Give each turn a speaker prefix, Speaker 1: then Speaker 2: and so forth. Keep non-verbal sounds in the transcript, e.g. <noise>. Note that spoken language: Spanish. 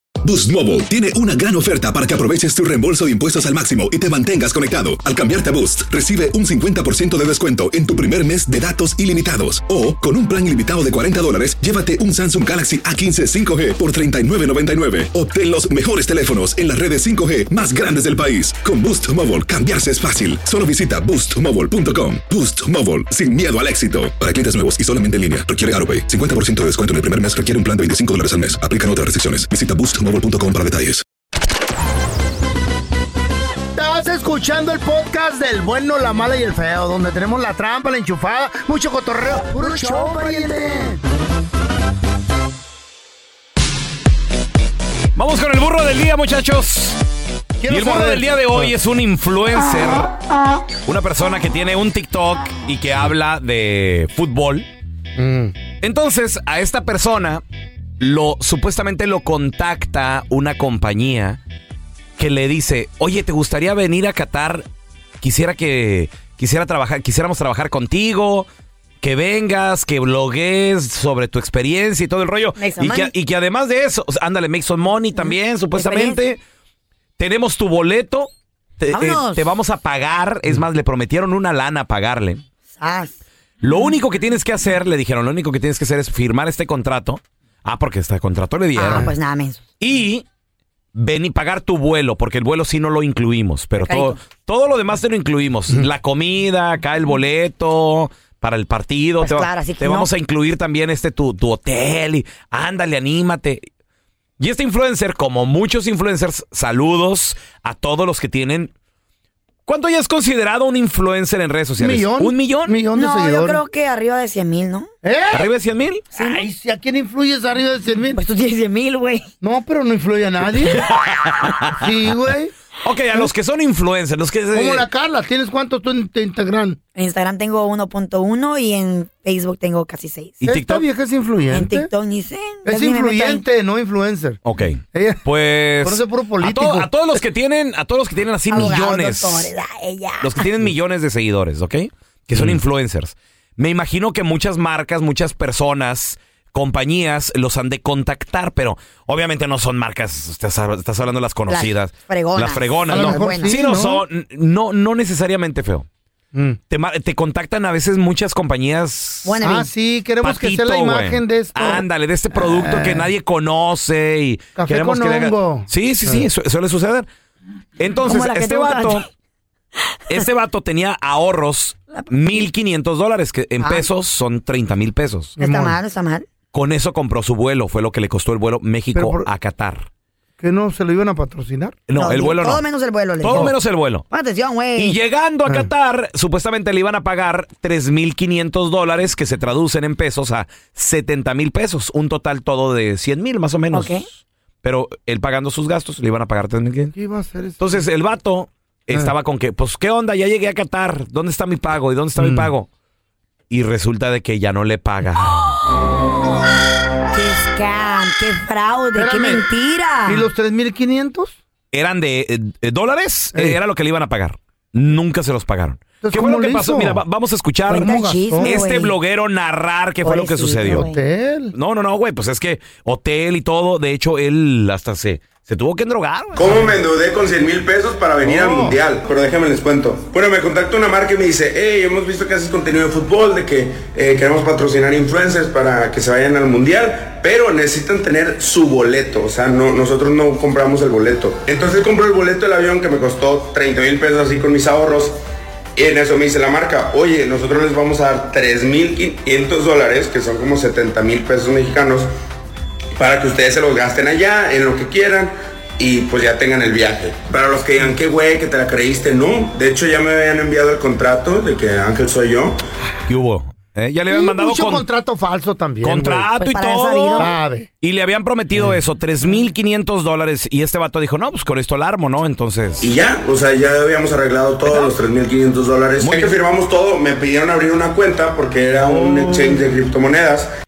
Speaker 1: Boost Mobile tiene una gran oferta para que aproveches tu reembolso de impuestos al máximo y te mantengas conectado. Al cambiarte a Boost, recibe un 50% de descuento en tu primer mes de datos ilimitados. O, con un plan ilimitado de 40 dólares, llévate un Samsung Galaxy A15 5G por $39.99. Obtén los mejores teléfonos en las redes 5G más grandes del país. Con Boost Mobile, cambiarse es fácil. Solo visita boostmobile.com. Boost Mobile, sin miedo al éxito. Para clientes nuevos y solamente en línea, requiere AroPay. 50% de descuento en el primer mes requiere un plan de 25 dólares al mes. Aplican otras restricciones. Visita boostmobile.com para detalles.
Speaker 2: Estás escuchando el podcast del bueno, la mala y el feo, donde tenemos la trampa, la enchufada, mucho cotorreo. ¡Puro show, pariente!
Speaker 3: Vamos con el burro del día, muchachos. Y el burro
Speaker 2: saber-
Speaker 3: del día de hoy es un influencer, una persona que tiene un TikTok y que habla de fútbol.
Speaker 2: Mm.
Speaker 3: Entonces, a esta persona lo supuestamente lo contacta una compañía que le dice, "Oye, ¿te gustaría venir a Qatar? Quisiera que quisiera trabajar, quisiéramos trabajar contigo, que vengas, que blogues sobre tu experiencia y todo el rollo. Y que,
Speaker 4: money.
Speaker 3: y que además de eso, ándale, make some money también, supuestamente. Tenemos tu boleto. Te, eh, te vamos a pagar. Es más, le prometieron una lana a pagarle.
Speaker 4: Sas.
Speaker 3: Lo único que tienes que hacer, le dijeron, lo único que tienes que hacer es firmar este contrato. Ah, porque este contrato le dieron.
Speaker 4: Ah, pues nada, menso.
Speaker 3: Y ven y pagar tu vuelo, porque el vuelo sí no lo incluimos, pero todo, todo lo demás te lo incluimos. La comida, acá el boleto para el partido.
Speaker 4: Pues
Speaker 3: te va-
Speaker 4: claro, así que
Speaker 3: te
Speaker 4: no.
Speaker 3: vamos a incluir también este tu, tu hotel y ándale, anímate. Y este influencer, como muchos influencers, saludos a todos los que tienen. ¿Cuánto ya es considerado un influencer en redes
Speaker 2: ¿Un
Speaker 3: sociales?
Speaker 2: millón?
Speaker 3: ¿Un millón?
Speaker 2: millón de
Speaker 4: No, yo
Speaker 2: seguidores.
Speaker 4: creo que arriba de 100 mil, ¿no?
Speaker 2: ¿Eh?
Speaker 3: ¿Arriba de 100 mil?
Speaker 2: Ay, si ¿a quién influyes arriba de 100 mil?
Speaker 4: Pues tú tienes 100 mil, güey.
Speaker 2: No, pero no influye a nadie. <laughs> sí, güey.
Speaker 3: Ok, a los que son influencers, los que...
Speaker 2: Como la Carla, ¿tienes cuántos tú en en Instagram?
Speaker 4: En Instagram tengo 1.1 y en Facebook tengo casi 6.
Speaker 3: ¿Y
Speaker 2: Esta
Speaker 3: TikTok?
Speaker 2: vieja es
Speaker 4: En
Speaker 2: influyente.
Speaker 4: TikTok ni sé.
Speaker 2: Es
Speaker 4: casi me meto ahí.
Speaker 2: influyente, no influencer.
Speaker 3: Ok.
Speaker 2: Ella-
Speaker 3: Pues.
Speaker 2: Conoce puro
Speaker 3: a,
Speaker 2: político.
Speaker 3: to- a todos los que tienen, a todos los que tienen así
Speaker 4: Abogados,
Speaker 3: millones.
Speaker 4: doctores, ah, ella.
Speaker 3: Los que tienen millones de seguidores, ¿ok? Que son influencers. Me imagino que muchas marcas, muchas personas, compañías los han de contactar, pero obviamente no son marcas, estás, estás hablando de las conocidas.
Speaker 4: Las fregonas.
Speaker 3: Las fregonas, no.
Speaker 4: buenas.
Speaker 2: sí,
Speaker 3: no, son, no, no necesariamente feo.
Speaker 2: Mm.
Speaker 3: Te, te contactan a veces muchas compañías.
Speaker 4: Bueno,
Speaker 2: Ah, sí, queremos que sea la imagen de esto.
Speaker 3: Ándale, de este producto
Speaker 2: Ah.
Speaker 3: que nadie conoce y
Speaker 2: Café
Speaker 3: queremos
Speaker 2: con
Speaker 3: que haga-
Speaker 2: hongo.
Speaker 3: Sí, sí, sí, su- suele suceder. Entonces, este vato, este vato tenía ahorros 1.500 dólares, que en
Speaker 4: Ah.
Speaker 3: pesos son 30 mil pesos.
Speaker 4: Está mal, está mal.
Speaker 3: Con eso compró su vuelo, fue lo que le costó el vuelo México
Speaker 2: por-
Speaker 3: a Qatar.
Speaker 2: ¿Que no se lo iban a patrocinar?
Speaker 3: No, el vuelo no.
Speaker 4: Todo menos el vuelo. le
Speaker 3: Todo
Speaker 4: digo.
Speaker 3: menos el vuelo.
Speaker 4: Atención, güey.
Speaker 3: Y llegando a
Speaker 2: Ah.
Speaker 3: Qatar, supuestamente le iban a pagar 3.500 dólares, que se traducen en pesos a 70 mil pesos. Un total todo de 100 mil, más o menos.
Speaker 4: Ok.
Speaker 3: Pero él pagando sus gastos, le iban a pagar 3.500.
Speaker 2: ¿Qué iba a hacer eso?
Speaker 3: Entonces el vato estaba con que, pues, ¿qué onda? Ya llegué a Qatar. ¿Dónde está mi pago? ¿Y dónde está mi
Speaker 2: Mm.
Speaker 3: pago? Y resulta de que ya no le paga. <gasps> <gasps>
Speaker 4: qué fraude, qué
Speaker 2: Espérame.
Speaker 4: mentira.
Speaker 2: ¿Y los 3.500?
Speaker 3: Eran de eh, dólares, eh, era lo que le iban a pagar. Nunca se los pagaron.
Speaker 2: Entonces,
Speaker 3: ¿Qué fue lo
Speaker 2: ¿cómo
Speaker 3: que pasó? Mira, va- vamos a escuchar este
Speaker 4: güey.
Speaker 3: bloguero narrar qué fue lo que
Speaker 4: Pobrecito,
Speaker 3: sucedió.
Speaker 4: güey.
Speaker 2: Hotel.
Speaker 3: No, no, no, güey, pues es que hotel y todo, de hecho, él hasta se, se tuvo que endrogar. güey.
Speaker 5: ¿Cómo me endeudé con 100 mil pesos para venir al mundial? Pero déjenme les cuento. Bueno, me contacta una marca y me dice, hey, hemos visto que haces contenido de fútbol, de que eh, queremos patrocinar influencers para que se vayan al mundial, pero necesitan tener su boleto. O sea, no, nosotros no compramos el boleto. Entonces compro el boleto del avión que me costó 30 mil pesos así con mis ahorros. Y en eso me dice la marca, oye, nosotros les vamos a dar 3.500 dólares, que son como 70 mil pesos mexicanos, para que ustedes se los gasten allá, en lo que quieran, y pues ya tengan el viaje. Para los que digan, qué güey, que te la creíste, no. De hecho, ya me habían enviado el contrato de que Ángel soy yo.
Speaker 3: ¿Qué hubo? ¿Eh? Ya le
Speaker 2: Y
Speaker 3: habían mandado
Speaker 2: mucho
Speaker 3: con-
Speaker 2: contrato falso también.
Speaker 3: contrato
Speaker 4: Pues
Speaker 3: y todo.
Speaker 2: Sabe.
Speaker 3: Y le habían prometido eso, 3.500 dólares. Y este vato dijo, no, pues con esto alarmo, ¿no? Entonces...
Speaker 5: Y ya, o sea, ya habíamos arreglado todos los 3.500 dólares. Que firmamos todo, me pidieron abrir una cuenta porque era un exchange de criptomonedas.